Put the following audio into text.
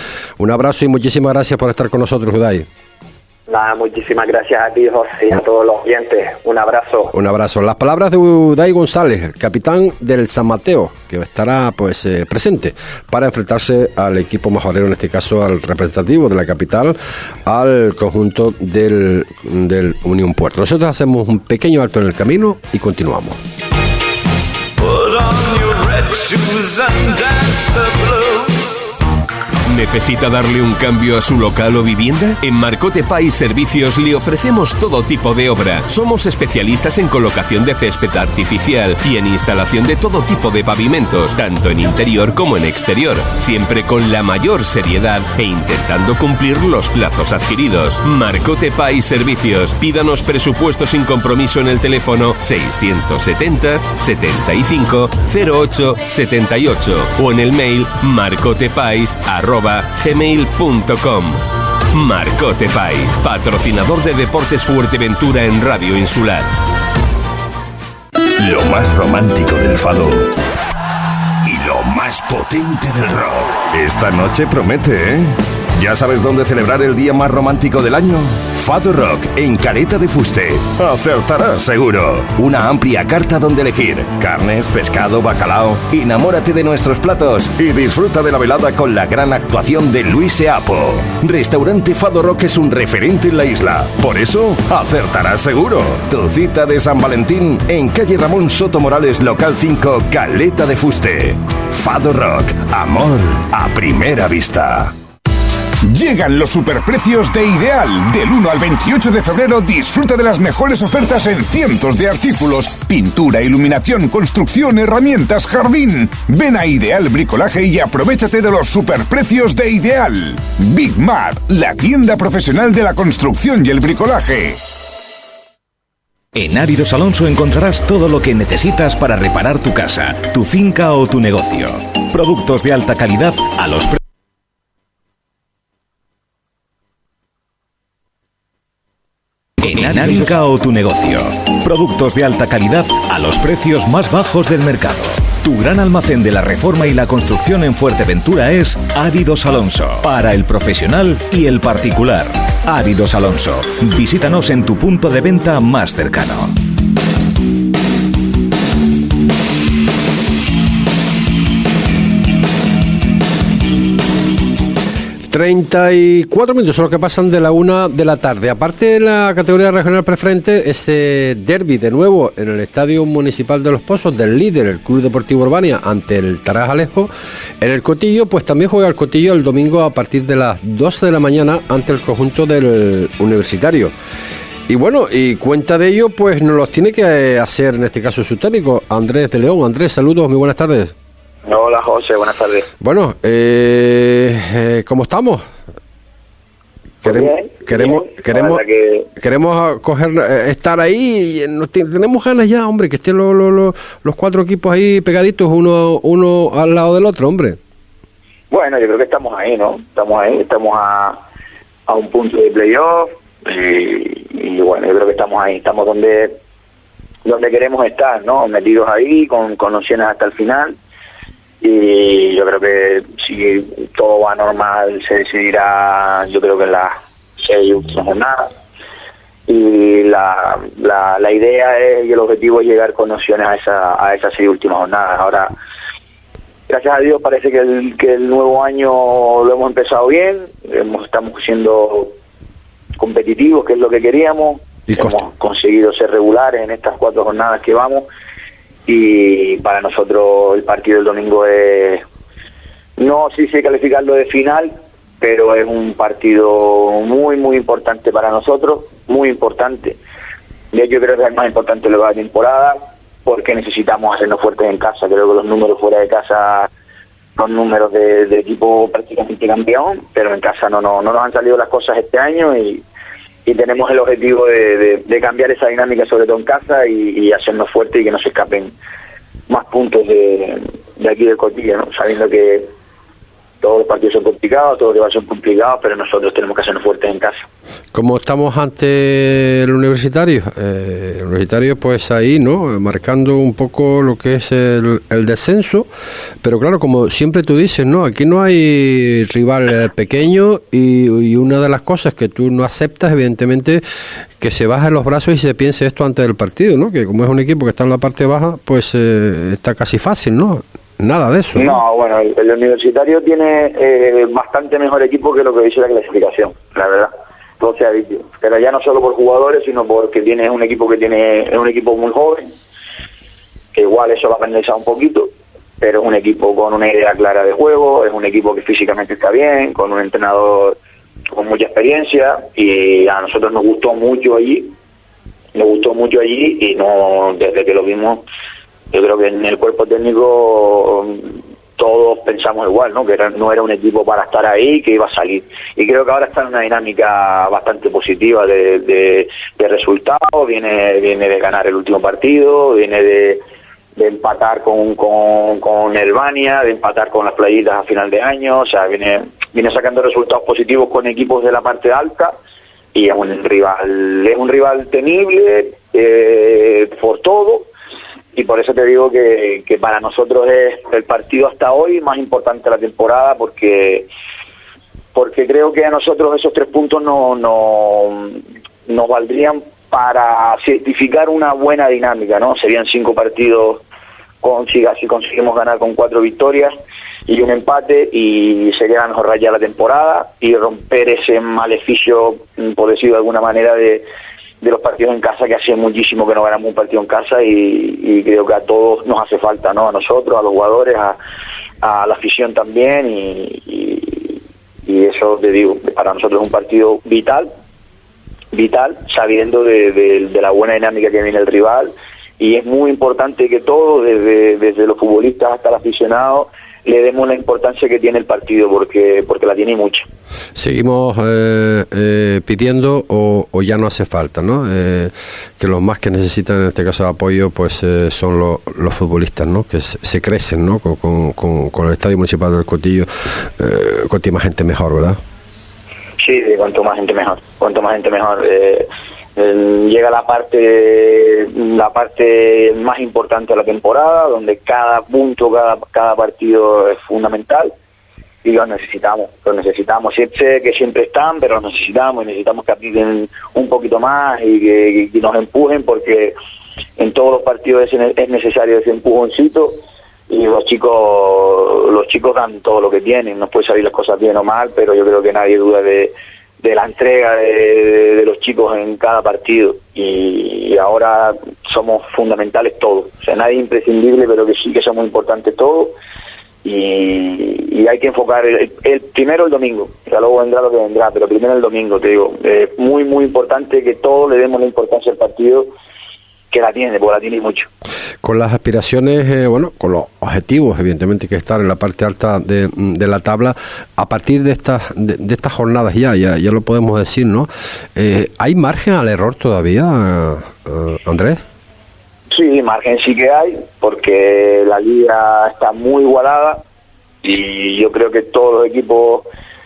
Un abrazo y muchísimas gracias por estar con nosotros, Judai. Nada, muchísimas gracias a ti, José, y a todos los oyentes. Un abrazo. Un abrazo. Las palabras de Uday González, el capitán del San Mateo, que estará pues eh, presente para enfrentarse al equipo majorero, en este caso al representativo de la capital, al conjunto del, del Unión Puerto. Nosotros hacemos un pequeño alto en el camino y continuamos. ¿Necesita darle un cambio a su local o vivienda? En Marcote Pais Servicios le ofrecemos todo tipo de obra. Somos especialistas en colocación de césped artificial y en instalación de todo tipo de pavimentos, tanto en interior como en exterior, siempre con la mayor seriedad e intentando cumplir los plazos adquiridos. Marcote Pais Servicios. Pídanos presupuesto sin compromiso en el teléfono 670 75 08 78 o en el mail marcotepais gmail.com. Marcote patrocinador de Deportes Fuerteventura en Radio Insular. Lo más romántico del fado y lo más potente del rock. Esta noche promete, ¿eh? ¿Ya sabes dónde celebrar el día más romántico del año? Fado Rock en Caleta de Fuste. Acertarás seguro. Una amplia carta donde elegir. Carnes, pescado, bacalao. Enamórate de nuestros platos y disfruta de la velada con la gran actuación de Luis Eapo. Restaurante Fado Rock es un referente en la isla. Por eso, acertarás seguro. Tu cita de San Valentín en calle Ramón Soto Morales, local 5, Caleta de Fuste. Fado Rock. Amor a primera vista. Llegan los superprecios de Ideal. Del 1 al 28 de febrero disfruta de las mejores ofertas en cientos de artículos. Pintura, iluminación, construcción, herramientas, jardín. Ven a Ideal Bricolaje y aprovechate de los superprecios de Ideal. Big Mat, la tienda profesional de la construcción y el bricolaje. En Áridos Alonso encontrarás todo lo que necesitas para reparar tu casa, tu finca o tu negocio. Productos de alta calidad a los precios Finca o tu negocio. Productos de alta calidad a los precios más bajos del mercado. Tu gran almacén de la reforma y la construcción en Fuerteventura es Áridos Alonso. Para el profesional y el particular. Áridos Alonso. Visítanos en tu punto de venta más cercano. 34 minutos son los que pasan de la una de la tarde. Aparte de la categoría regional preferente, ese derby de nuevo en el Estadio Municipal de Los Pozos del líder, el Club Deportivo Urbania, ante el Taraz Alejo. En el Cotillo, pues también juega el Cotillo el domingo a partir de las 12 de la mañana ante el conjunto del Universitario. Y bueno, y cuenta de ello, pues nos los tiene que hacer en este caso su técnico, Andrés de León. Andrés, saludos, muy buenas tardes. Hola José, buenas tardes. Bueno, eh, eh, ¿cómo estamos? Queremos, bien, queremos, bien. queremos, que- coger, eh, estar ahí. Y te- tenemos ganas ya, hombre, que estén los, los, los- los cuatro equipos ahí pegaditos, uno, uno al lado del otro, hombre. Bueno, yo creo que estamos ahí, ¿no? Estamos ahí, estamos a, a un punto de playoff y, y bueno, yo creo que estamos ahí, estamos donde donde queremos estar, ¿no? Metidos ahí, con, con opciones hasta el final y yo creo que si todo va normal se decidirá, yo creo que en las seis últimas jornadas. Y la, la, la idea es, y el objetivo es llegar con opciones a, esa, a esas seis últimas jornadas. Ahora, gracias a Dios parece que el, que el nuevo año lo hemos empezado bien, hemos, estamos siendo competitivos, que es lo que queríamos, Y hemos conseguido ser regulares en estas cuatro jornadas que vamos y para nosotros el partido del domingo es, no sé si calificarlo de final, pero es un partido muy, muy importante para nosotros, muy importante. De hecho, creo que es el más importante de la temporada porque necesitamos hacernos fuertes en casa. Creo que los números fuera de casa son números de, de equipo prácticamente campeón, pero en casa no, no, no nos han salido las cosas este año y, y tenemos el objetivo de, cambiar esa dinámica, sobre todo en casa, y, hacernos fuertes y que no se escapen más puntos de, de aquí del Cotilla, ¿no? sabiendo que todos los partidos son complicados, todos los rivales son complicados, pero nosotros tenemos que hacernos fuertes en casa. Como estamos ante el universitario, eh, el universitario pues ahí, ¿no? Marcando un poco lo que es el, descenso, pero claro, como siempre tú dices, ¿no? Aquí no hay rival eh, pequeño y, y una de las cosas que tú no aceptas, evidentemente, que se bajen los brazos y se piense esto antes del partido, ¿no? Que como es un equipo que está en la parte baja, pues eh, está casi fácil, ¿no? Nada de eso. No, bueno, el, universitario tiene eh, bastante mejor equipo que lo que dice la clasificación, la verdad. Dicho. Pero ya no solo por jugadores, sino porque tiene un equipo que tiene es un equipo muy joven, que igual eso va a penalizar un poquito, pero es un equipo con una idea clara de juego, es un equipo que físicamente está bien, con un entrenador con mucha experiencia y a nosotros nos gustó mucho allí, nos gustó mucho allí y no desde que lo vimos yo creo que en el cuerpo técnico mm, todos pensamos igual, ¿no? Que era- no era un equipo para estar ahí, que iba a salir. Y creo que ahora está en una dinámica bastante positiva de, resultados, viene, viene de ganar el último partido, viene de, empatar con, con, con Albania, de empatar con las playitas a final de año, o sea, viene, viene sacando resultados positivos con equipos de la parte alta y es un rival, es un rival temible eh, por todo y por eso te digo que, que para nosotros es el partido hasta hoy más importante de la temporada porque porque creo que a nosotros esos tres puntos no, no nos valdrían para certificar una buena dinámica, ¿no? Serían cinco partidos con si conseguimos ganar con cuatro victorias y un empate y sería la mejor raya la temporada y romper ese maleficio, por decirlo de alguna manera, de, de los partidos en casa, que hace muchísimo que no ganamos un partido en casa y, creo que a todos nos hace falta, ¿no? A nosotros, a los jugadores, a, la afición también y, y, eso te digo, para nosotros es un partido vital, vital, sabiendo de, de la buena dinámica que viene el rival y es muy importante que todos, desde, desde los futbolistas hasta el aficionado, le demos la importancia que tiene el partido porque porque la tiene mucho. Seguimos eh, eh, pidiendo o, ya no hace falta, ¿no? Eh, que los más que necesitan en este caso de apoyo pues son los futbolistas, ¿no? Que se, crecen, ¿no? Con, con, el Estadio Municipal del Cotillo, cuanto más gente mejor, ¿verdad? Sí, cuanto más gente mejor, cuanto más gente mejor. Llega la parte la parte más importante de la temporada donde cada punto cada cada partido es fundamental y los necesitamos los necesitamos. Sé que siempre están pero los necesitamos y necesitamos que apliquen un poquito más y que, nos empujen porque en todos los partidos es, es necesario ese empujoncito y los chicos los chicos dan todo lo que tienen. Nos puede salir las cosas bien o mal pero yo creo que nadie duda de de la entrega de, los chicos en cada partido. Y, ahora somos fundamentales todos, o sea, nadie imprescindible, pero que sí que somos importantes todos. Y, hay que enfocar el, primero el domingo, ya luego vendrá lo que vendrá, pero primero el domingo, te digo, es muy muy importante que todos le demos la importancia al partido que la tiene, porque la tiene mucho. Con las aspiraciones, eh, bueno, con los objetivos, evidentemente, que estar en la parte alta de, la tabla, a partir de estas de, estas jornadas ya, ya, ya lo podemos decir, ¿no? Eh, ¿Hay margen al error todavía, eh, Andrés? Sí, margen sí que hay, porque la liga está muy igualada y yo creo que todos los equipos,